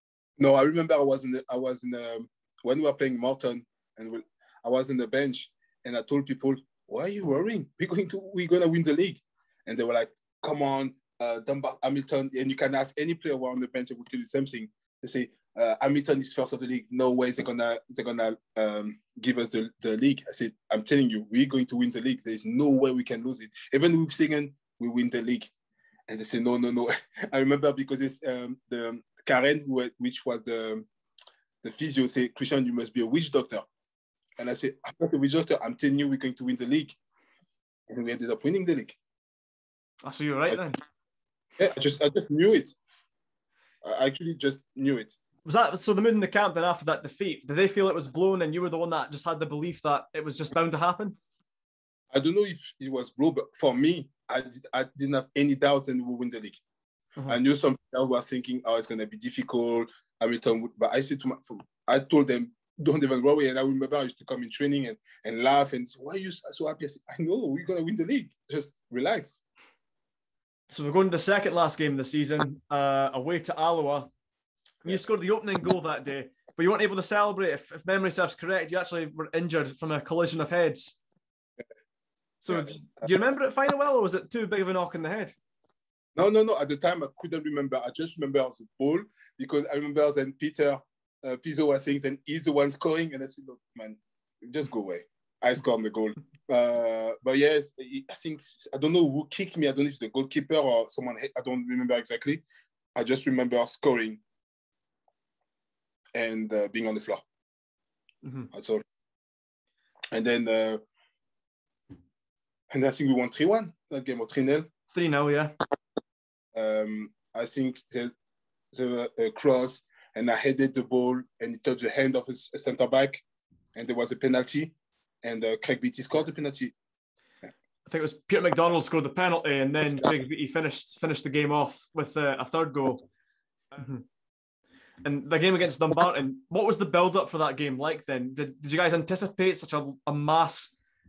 No, I remember I was in the, I was in the, when we were playing Morton and we, I was in the bench and I told people, why are you worrying? We're going to we're gonna win the league. And they were like, come on, uh Dunbar Hamilton, and you can ask any player who are on the bench, they will tell you the same thing. They say, uh, Hamilton is first of the league. No way they're gonna they're gonna um, give us the, the league. I said, I'm telling you, we're going to win the league. There's no way we can lose it. Even with second, we win the league. And they say, no, no, no. I remember because it's um, the Karen, who, which was the the physio, say, Christian, you must be a witch doctor. And I said, I'm not a witch doctor. I'm telling you, we're going to win the league. And we ended up winning the league. Ah, so you're right then. Yeah, I just I just knew it. I actually just knew it. Was that so? The mood in the camp then after that defeat, did they feel it was blown, and you were the one that just had the belief that it was just bound to happen? I don't know if it was blown, but for me, I did, I didn't have any doubt and we will win the league. Mm-hmm. I knew some people were thinking, "Oh, it's going to be difficult." I Hamilton, but I said to my, I told them, "Don't even worry." And I remember I used to come in training and, and laugh and say, "Why are you so happy?" I said, "I know we're going to win the league. Just relax." So we're going to the second last game of the season, uh, away to Alloa. You scored the opening goal that day, but you weren't able to celebrate. If, if memory serves correct, you actually were injured from a collision of heads. So, yeah. do you remember it final well, or was it too big of a knock in the head? No, no, no. At the time, I couldn't remember. I just remember I was a ball because I remember then Peter uh, Pizzo was saying, then he's the one scoring. And I said, look, man, just go away. I scored the goal. Uh, but yes, I think I don't know who kicked me. I don't know if it's the goalkeeper or someone. I don't remember exactly. I just remember scoring and uh, being on the floor. Mm-hmm. That's all. And then, uh, and I think we won three one that game or three 0 Three 0 yeah. Um, I think the the cross and I headed the ball and it touched the hand of a centre back, and there was a penalty and uh, Craig Beattie scored the penalty. I think it was Peter McDonald scored the penalty, and then Craig Beattie finished finished the game off with uh, a third goal. Mm-hmm. And the game against Dumbarton, what was the build up for that game like? Then did, did you guys anticipate such a, a mass